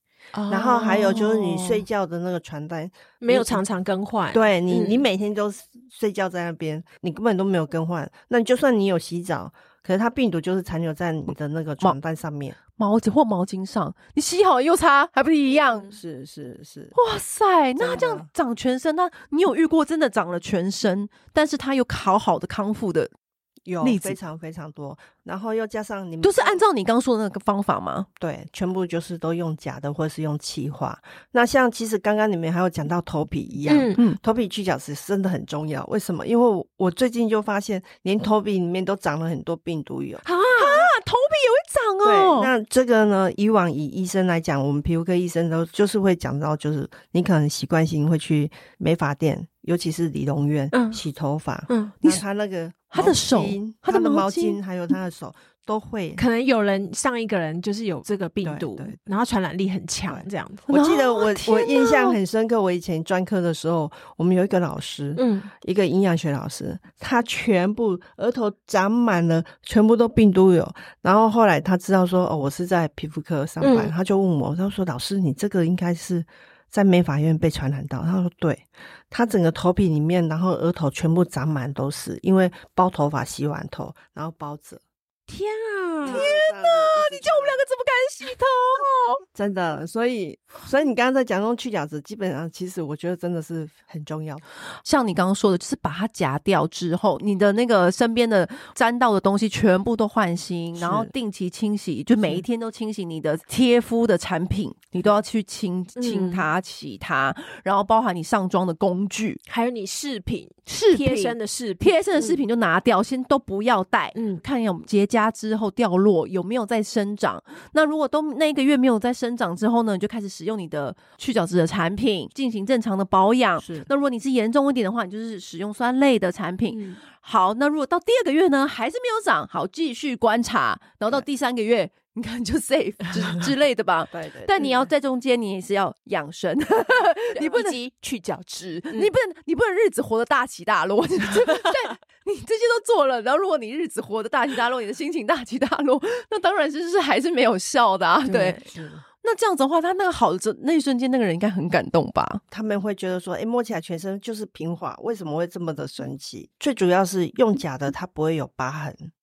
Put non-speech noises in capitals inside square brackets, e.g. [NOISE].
然后还有就是你睡觉的那个床单没有常常更换，对你，你每天都睡觉在那边，你根本都没有更换，那就算你有洗澡，可是它病毒就是残留在你的那个床单上面。毛巾或毛巾上，你洗好又擦，还不是一样？是是是，哇塞！那这样长全身，那你有遇过真的长了全身，但是它又好好的康复的有例子？非常非常多。然后又加上你们都是按照你刚刚说的那个方法吗？对，全部就是都用假的，或者是用气化。那像其实刚刚你们还有讲到头皮一样，嗯嗯，头皮去角质真的很重要。为什么？因为我我最近就发现，连头皮里面都长了很多病毒有啊。头皮也会长哦。对，那这个呢？以往以医生来讲，我们皮肤科医生都就是会讲到，就是你可能习惯性会去美发店，尤其是理容院、嗯、洗头发。嗯，你他那个他的手、他的毛巾，还有他的手。都会，可能有人上一个人就是有这个病毒，然后传染力很强，这样子。我记得我、哦、我印象很深刻，我以前专科的时候，我们有一个老师，嗯，一个营养学老师，他全部额头长满了，全部都病毒有。然后后来他知道说，哦，我是在皮肤科上班，嗯、他就问我，他说：“老师，你这个应该是在美法院被传染到。”他说：“对，他整个头皮里面，然后额头全部长满都是，因为包头发洗完头，然后包着。”天啊！天哪！你叫我们两个怎么敢洗头？[LAUGHS] 真的，所以，所以你刚刚在讲用去角质，基本上其实我觉得真的是很重要。像你刚刚说的，就是把它夹掉之后，你的那个身边的沾到的东西全部都换新，然后定期清洗，就每一天都清洗你的贴肤的产品，你都要去清清它、洗它，然后包含你上妆的工具，还有你饰品、饰贴身的饰品、贴身的饰品就拿掉，先都不要带。嗯，看有结痂。加之后掉落有没有再生长？那如果都那一个月没有再生长之后呢，你就开始使用你的去角质的产品进行正常的保养。是，那如果你是严重一点的话，你就是使用酸类的产品。嗯、好，那如果到第二个月呢，还是没有长好，继续观察，然后到第三个月。你看，就 safe 之之类的吧。对，对对。但你要在中间，你也是要养生，你不能去角质，嗯、你不能，你不能日子活得大起大落。[LAUGHS] [LAUGHS] 对，你这些都做了，然后如果你日子活得大起大落，你的心情大起大落，那当然就是还是没有效的啊。对。对那这样子的话，他那个好的那一瞬间，那个人应该很感动吧？他们会觉得说，哎、欸，摸起来全身就是平滑，为什么会这么的神奇？最主要是用假的，它不会有疤痕。